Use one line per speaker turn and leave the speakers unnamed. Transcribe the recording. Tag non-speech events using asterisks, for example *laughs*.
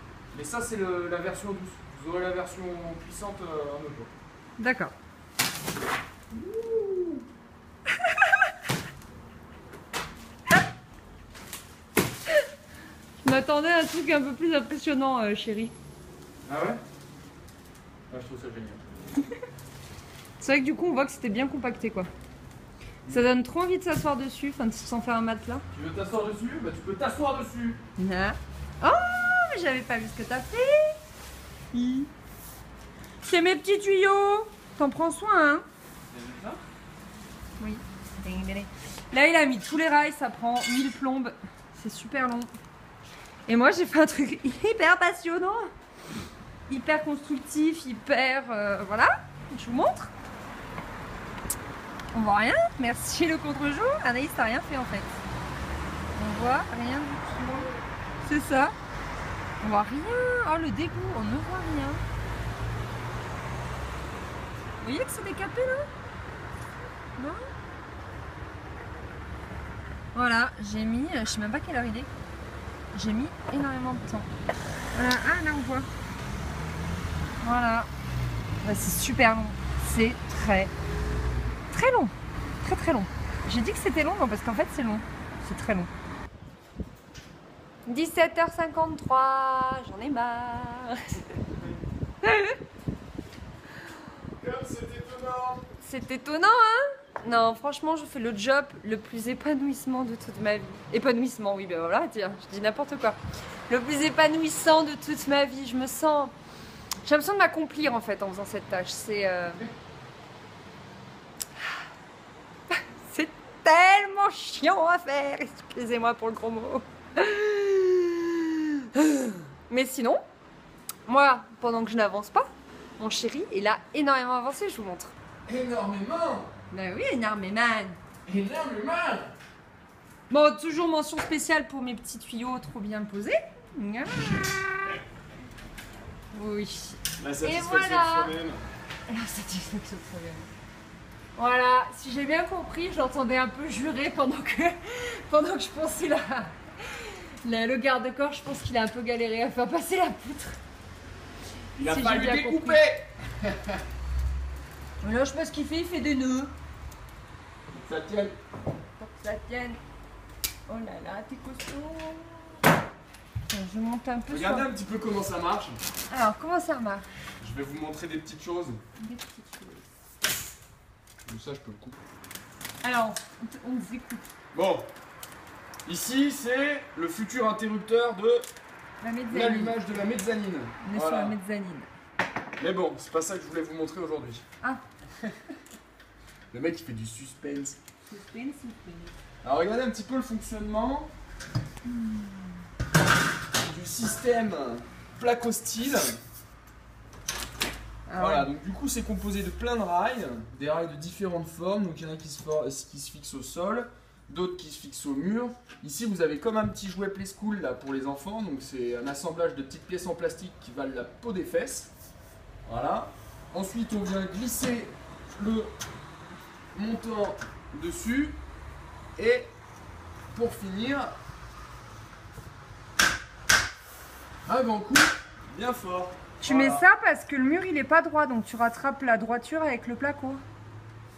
Mais ça, c'est la version douce. Vous aurez la version puissante autre jour.
D'accord. Je m'attendais à un truc un peu plus impressionnant, euh, chérie.
Ah ouais? Ah, je trouve ça génial. *laughs*
C'est vrai que du coup, on voit que c'était bien compacté, quoi. Ça donne trop envie de s'asseoir dessus, enfin, sans faire un matelas.
Tu veux t'asseoir dessus? Bah, tu peux t'asseoir dessus.
Ah. Oh, mais j'avais pas vu ce que t'as fait. C'est mes petits tuyaux. T'en prends soin, hein
ça?
Oui. Là, il a mis tous les rails, ça prend 1000 plombes. C'est super long. Et moi, j'ai fait un truc *laughs* hyper passionnant, hyper constructif, hyper. euh, voilà, je vous montre. On voit rien. Merci le contre-jour. Anaïs, t'as rien fait en fait. On voit rien du tout. C'est ça. On voit rien. Oh, le dégoût, on ne voit rien. Vous voyez que c'est décapé là? Non? Voilà, j'ai mis, euh, je sais même pas quelle heure il est. J'ai mis énormément de temps. Voilà, ah là on voit. Voilà. Ouais, c'est super long. C'est très, très long. Très très long. J'ai dit que c'était long, non, parce qu'en fait c'est long. C'est très long. 17h53, j'en ai marre.
Comme c'est étonnant
C'est étonnant, hein? Non, franchement, je fais le job le plus épanouissement de toute ma vie. Épanouissement, oui, ben voilà, tiens, je dis n'importe quoi. Le plus épanouissant de toute ma vie. Je me sens. J'ai l'impression de m'accomplir en fait en faisant cette tâche. C'est. euh, *laughs* C'est tellement chiant à faire. Excusez-moi pour le gros mot. *laughs* Mais sinon, moi, pendant que je n'avance pas, mon chéri, il a énormément avancé, je vous montre.
Énormément
Ben oui, énormément.
Énormément
Bon, toujours mention spéciale pour mes petits tuyaux trop bien posés. Ah. Oui.
La
satisfaction voilà.
de soi-même.
La satisfaction de. Voilà, si j'ai bien compris, je l'entendais un peu jurer pendant que, *laughs* pendant que je pensais la, la- le garde-corps, je pense qu'il a un peu galéré à faire passer la poutre.
Il a
Si j'ai
fallu
bien *laughs*
découper
Là, je sais pas ce qu'il fait, il fait des nœuds.
Ça tient.
Pour que ça tienne. Oh là là, t'es costaud. Je monte un peu
Regardez
sur...
un petit peu comment ça marche.
Alors, comment ça marche?
Je vais vous montrer des petites choses.
Des petites choses.
Tout ça, je peux le couper.
Alors, on nous écoute.
Bon. Ici, c'est le futur interrupteur de l'allumage de la mezzanine.
On est sur la mezzanine.
Mais bon, c'est pas ça que je voulais vous montrer aujourd'hui.
Ah. *laughs*
le mec, il fait du suspense.
Suspense, suspense.
Alors regardez un petit peu le fonctionnement du système placostyle.
Ah
voilà,
ouais.
donc du coup c'est composé de plein de rails, des rails de différentes formes, donc il y en a qui se, for- qui se fixent au sol, d'autres qui se fixent au mur. Ici vous avez comme un petit jouet Play School là pour les enfants, donc c'est un assemblage de petites pièces en plastique qui valent la peau des fesses. Voilà. Ensuite on vient glisser le montant dessus et pour finir un grand coup bien fort.
Tu
Voilà.
mets ça parce que le mur il est pas droit, donc tu rattrapes la droiture avec le placo.